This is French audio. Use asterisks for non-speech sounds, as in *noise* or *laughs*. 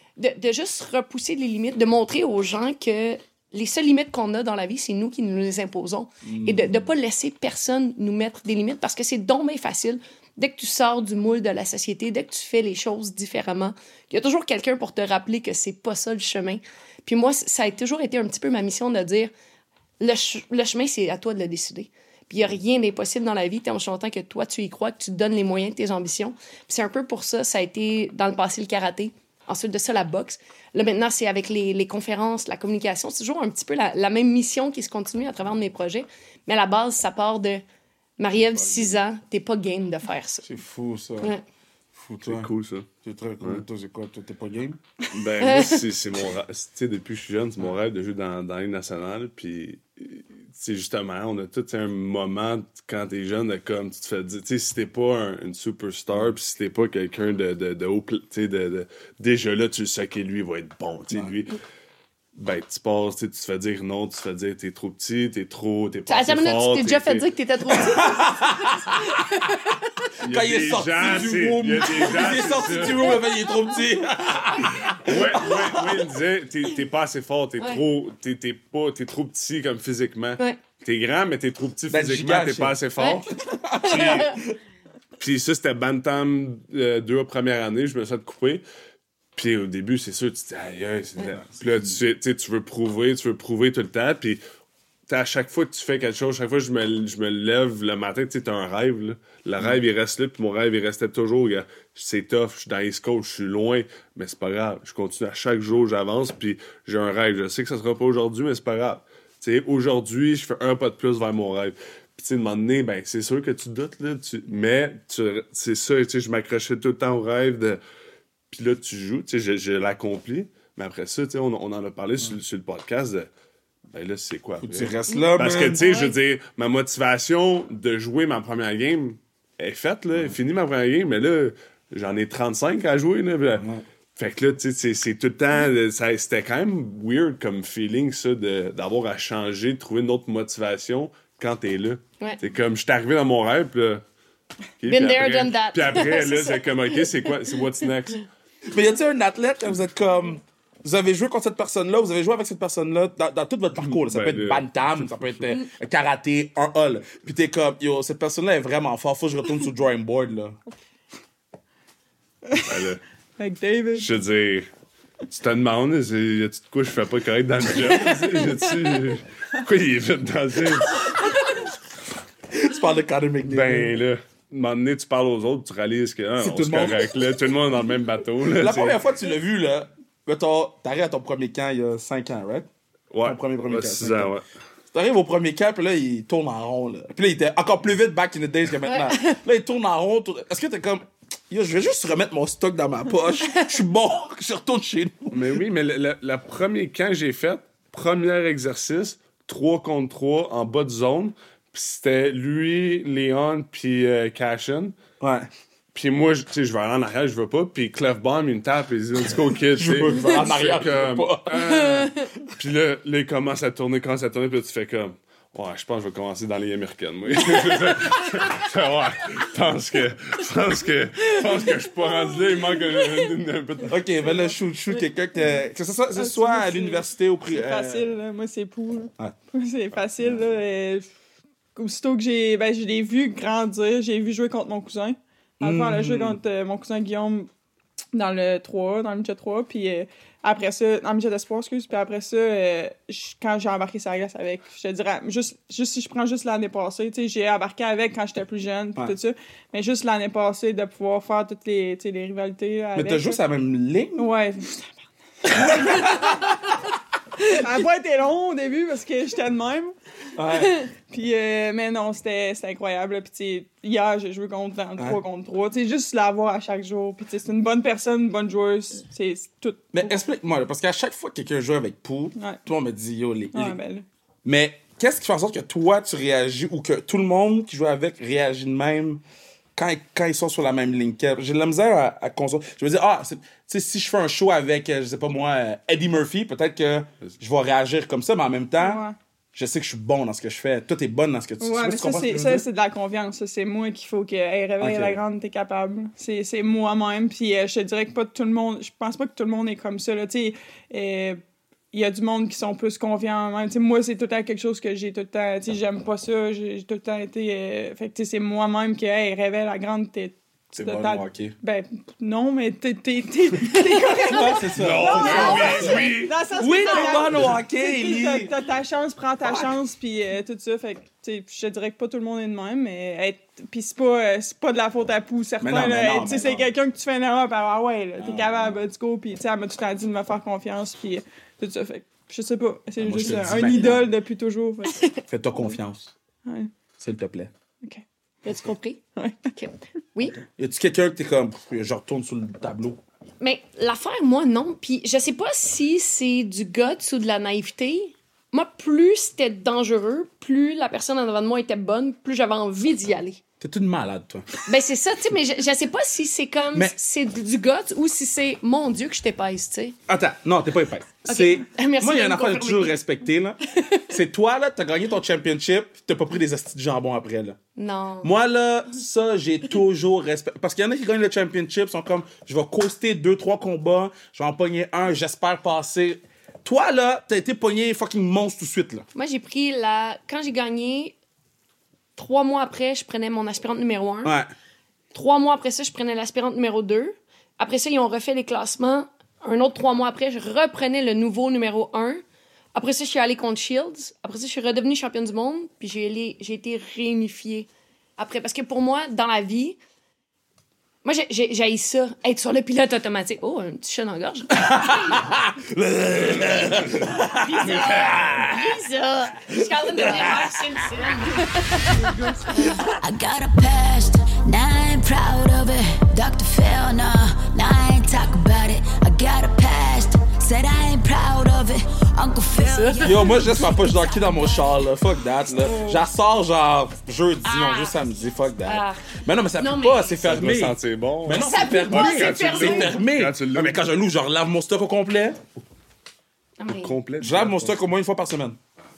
de, de juste repousser les limites, de montrer aux gens que les seules limites qu'on a dans la vie, c'est nous qui nous les imposons. Et de ne pas laisser personne nous mettre des limites parce que c'est donc bien facile. Dès que tu sors du moule de la société, dès que tu fais les choses différemment, il y a toujours quelqu'un pour te rappeler que c'est pas ça le chemin. Puis moi, c- ça a toujours été un petit peu ma mission de dire le, ch- le chemin, c'est à toi de le décider. Puis il n'y a rien d'impossible dans la vie, tant en chantant que toi, tu y crois, que tu te donnes les moyens de tes ambitions. Puis c'est un peu pour ça, ça a été dans le passé le karaté, ensuite de ça la boxe. Là maintenant, c'est avec les, les conférences, la communication. C'est toujours un petit peu la, la même mission qui se continue à travers mes projets. Mais à la base, ça part de Marie-Ève, 6 ans, t'es pas game de faire ça. C'est fou, ça. Ouais. Fou, toi. C'est cool, ça. C'est très cool. Toi, c'est quoi? Toi, t'es pas game? *laughs* Ben, moi, c'est c'est mon rêve. Tu sais, depuis que je suis jeune, c'est mon rêve de jouer dans, dans la Ligue nationale. Puis, euh, tu sais, justement, on a tout un moment quand t'es jeune de comme, tu te fais dire, tu sais, si t'es pas un- une superstar, puis si t'es pas quelqu'un de, de, de haut, pla- tu sais, de, de- déjà là, tu sais que lui, il va être bon, tu sais, lui. Ben, tu passes, tu sais, tu te fais dire non, tu te fais dire t'es trop petit, t'es trop, t'es pas À assez la minute, fort, tu t'es déjà fait t'es- dire que t'étais *laughs* trop petit. Il y a Quand il est des sorti gens, du c'est- room. Il y a des gens, *laughs* Il est c'est sorti ça. du room, il est trop petit. *laughs* Ouais, ouais, ouais, il me disait, t'es- t'es pas assez fort, t'es Ouais. trop, t'es, t'es pas, t'es trop petit comme physiquement. Ouais. T'es grand, mais t'es trop petit Ben, physiquement, giga, t'es je- pas assez fort. euh, Puis, puis ça, c'était Bantam 2 première année, je me suis fait couper. Puis au début, c'est sûr, tu te dis, aïe, aïe, c'est de la- Puis là, tu sais, tu sais, tu veux prouver, tu veux prouver tout le temps. Puis t'as- à chaque fois que tu fais quelque chose, chaque fois que je me, je me lève le matin, tu sais, t'as un rêve, là. Le rêve, il reste là, puis mon rêve, il restait toujours. Gars, C'est tough, je suis dans East Coast, je suis loin, mais c'est pas grave. Je continue à chaque jour, j'avance, puis j'ai un rêve. Je sais que ça sera pas aujourd'hui, mais c'est pas grave. Tu sais, aujourd'hui, je fais un pas de plus vers mon rêve. Puis, tu sais, de un moment donné, ben, c'est sûr que tu doutes, là. tu- Mais, tu... c'est ça, tu sais, je m'accrochais tout le temps au rêve de. Puis là, tu joues, tu sais, je, je l'accomplis. Mais après ça, tu sais, on, on en a parlé sur, sur le podcast de. Ben là, c'est quoi? Faut que après? tu restes là, Parce que, man. tu sais, je veux dire, ma motivation de jouer ma première game est faite, là. est Fini ma première game, mais là, j'en ai 35 à jouer, là. puis là, Fait que là, tu sais, c'est- c'est tout le temps... le- ça- C'était quand même weird comme feeling, ça, de- d'avoir à changer, de trouver une autre motivation quand t'es là. Ouais. C'est comme, je suis arrivé dans mon rêve, puis là... ok, puis there, après- done that. Puis *laughs* après, C'est là, ça. c'est comme, OK, c'est quoi? C'est what's next? Mais y a-t-il un athlète quand vous êtes comme. Vous avez joué contre cette personne-là, vous avez joué avec cette personne-là dans, dans tout votre parcours. là. Ça Ben, peut être là. bantam, ça peut être euh, karaté, un hall. Puis t'es comme, yo, cette personne-là est vraiment fort, faut que je retourne sur le drawing board, là. Ben là, Avec David. je veux dire... Tu te demandes, c'est- y a-tu de quoi je fais pas correct dans le job? J'ai-tu- Pourquoi il est vite dans le tu parles de Conor McDavid. Ben là, un moment donné, tu parles aux autres, tu réalises que hein, C'est on tout se le monde. correct, là, tout le monde est dans le même bateau. Là, La t'sais. première fois que tu l'as vu, là, mettons, t'arrives à ton premier camp il y a 5 ans, right? ouais, ton premier- premier ouais, cas, six cinq ans, ouais. T'arrives au premier camp, puis là, il tourne en rond, là. Puis là, il était encore plus vite back in the days que maintenant. *laughs* Là, il tourne en rond. tourne- Est-ce que t'es comme, yo, je vais juste remettre mon stock dans ma poche, je suis bon, je retourne chez nous. Mais oui, mais le, le- le premier camp que j'ai fait, premier exercice, 3 contre 3 en bas de zone. Puis c'était lui, Léon, puis euh, Cashin. Ouais. Puis moi, je- tu sais, je vais aller en arrière, je veux pas. Puis Clef Bomb, il me tape et il dit, let's go, *laughs* kid. Je veux pas, je vais en arrière, je veux pas. Ah. Puis là, là, il commence à tourner, commence à tourner, puis là, tu fais comme. Ouais, je pense que je vais commencer dans les américaines, moi. *laughs* Je fais, ouais, je pense que. Je pense que. Je pense que je suis pas rendu là, il manque un, un- un peu de. Ok, ben là, shoot, shoot quelqu'un que, que ce soit, que ce Ah, soit c'est- à l'université ou pri- C'est euh, facile, là. moi c'est pou. là. Ouais. Moi, C'est facile. Là. Euh, aussitôt que j'ai. Ben, je l'ai vu grandir, j'ai vu jouer contre mon cousin. Dans le fond, elle a joué Mm. contre euh, mon cousin Guillaume dans le 3, dans le midget 3. Puis euh, après ça, dans le midget espoir, excuse. Puis après ça, euh, je- quand j'ai embarqué sur la glace avec, je te dirais, juste, juste si je prends juste l'année passée, tu sais, j'ai embarqué avec quand j'étais plus jeune, puis Ouais. tout ça. Mais juste l'année passée, de pouvoir faire toutes les, tu sais, les rivalités. Mais avec, t'as joué là. sur la même ligne? *laughs* Ouais. Ça a pas été long au début parce que j'étais de même. Ouais. Puis, euh, mais non, c'était c'était incroyable. là. Puis, tu sais, hier, j'ai joué contre dans le Ouais. 3 contre 3. Tu sais, juste l'avoir à chaque jour. Puis, tu sais, c'est une bonne personne, une bonne joueuse. C'est c'est tout. Mais explique-moi, là, parce qu'à chaque fois que quelqu'un joue avec Pou, tout Ouais. le monde me dit, yo, les. Ouais, les- ben là. Mais qu'est-ce qui fait en sorte que toi, tu réagis ou que tout le monde qui joue avec réagit de même quand, quand ils sont sur la même ligne? qu'elle? J'ai de la misère à, à concevoir. Je me dis, ah, c'est- tu sais, si je fais un show avec, euh, je sais pas moi, euh, Eddie Murphy, peut-être que je vais réagir comme ça, mais en même temps, Ouais. je sais que je suis bon dans ce que je fais. Toi, t'es bonne dans ce que tu Ouais, je sais pas mais si tu ça, comprends ce que c'est, je veux ça, dire. c'est de la confiance. ça. C'est moi qu'il faut que. Hey, réveille Ok. la grande, t'es capable. C'est, c'est moi-même. Puis euh, je te dirais que pas tout le monde. Je pense pas que tout le monde est comme ça. Là. Tu sais, euh, il y a du monde qui sont plus confiants en eux-mêmes. Tu sais, Moi, c'est tout le temps quelque chose que j'ai tout le temps. tu sais, J'aime pas ça. J'ai j'ai tout le temps été. euh, Fait que tu sais, c'est moi-même qui. Hey, réveille la grande, t'es. C'est t'es bon, ta- ok. *laughs* Ben, non, mais t'es. t'es, t'es- Ouais, c'est ça. C'est ça. oui! dans le sens Oui, que t'es t'as- bonne au hockey, T'sais, Ellie. t'as- T'as ta chance, prends ta chance, puis euh, tout ça. Fait que, t'sais, je te dirais que pas tout le monde est de même, mais être- puis c'est pas, euh, c'est pas de la faute à Pou, certains. Mais non, mais là, non, t'sais, mais c'est non. quelqu'un que tu fais une erreur, puis ah ouais, là, t'es capable, let's go, puis t'sais, elle m'a tout le temps dit de me faire confiance, puis euh, tout ça. Fait que, je sais pas, c'est moi, juste je te un, dis maintenant. idole depuis toujours. *laughs* fait que, Fais-toi confiance, ouais. s'il te plaît. OK. As-tu compris? Ouais. OK. Oui. Y a-tu quelqu'un que t'es comme, Pff, je retourne sur le tableau? Mais l'affaire, moi, non. Puis je sais pas si c'est du guts ou de la naïveté. Moi, plus c'était dangereux, plus la personne en avant de moi était bonne, plus j'avais envie d'y aller. T'es une malade, toi. Ben, c'est ça, tu sais, mais je, je sais pas si c'est comme. Mais- C'est du guts ou si c'est mon Dieu que je t'épaisse, tu sais. Attends, non, t'es pas *laughs* épais. C'est... Merci Moi, il y a de une me affaire que j'ai confirmer. toujours respectée, *laughs* là. C'est toi, là, t'as gagné ton championship, t'as pas pris des astis de jambon après, là. Non. Moi, là, ça, j'ai toujours respecté. Parce qu'il y en a qui gagnent le championship, sont comme, je vais coaster deux, trois combats, je vais en pogner un, j'espère passer. Toi, là, t'as été pogné fucking monstre tout de suite, là. Moi, j'ai pris la. Quand j'ai gagné, trois mois après, je prenais mon aspirante numéro un. *laughs* Ouais. Trois mois après ça, je prenais l'aspirante numéro 2. Après ça, ils ont refait les classements. Un autre trois mois après, je reprenais le nouveau numéro 1. Après ça, je suis allée contre Shields. Après ça, je suis redevenue championne du monde. Puis j'ai allé- j'ai été réunifiée après. Parce que pour moi, dans la vie, moi, j'ai- j'ai j'ai ça. Être sur le pilote automatique. Oh, un petit chat dans la gorge. Lisa! *laughs* Je suis en train de devenir Mark Simpson. I got a past, now I ain't proud of it. Dr. Phil, no, now I ain't talk about it. I got a past, said I ain't proud of it. Uncle Phil, yeah. Yo, moi, je laisse ma poche d'hockey dans mon char, là. Fuck that, là. J'en sors, genre, jeudi, non, juste samedi. Fuck that. Ah. Mais non, mais ça Non, peut mais- pas, c'est Ça doit fermé. sentir bon. Mais non, Ça c'est peut fermé. pas, Quand tu c'est l'ouvres, fermé. C'est fermé. Quand tu l'ouvres. Non, mais quand je l'ouvre, je relave mon stock au complet. Non, mais- Complet. Je lave mon stock au moins une fois par semaine.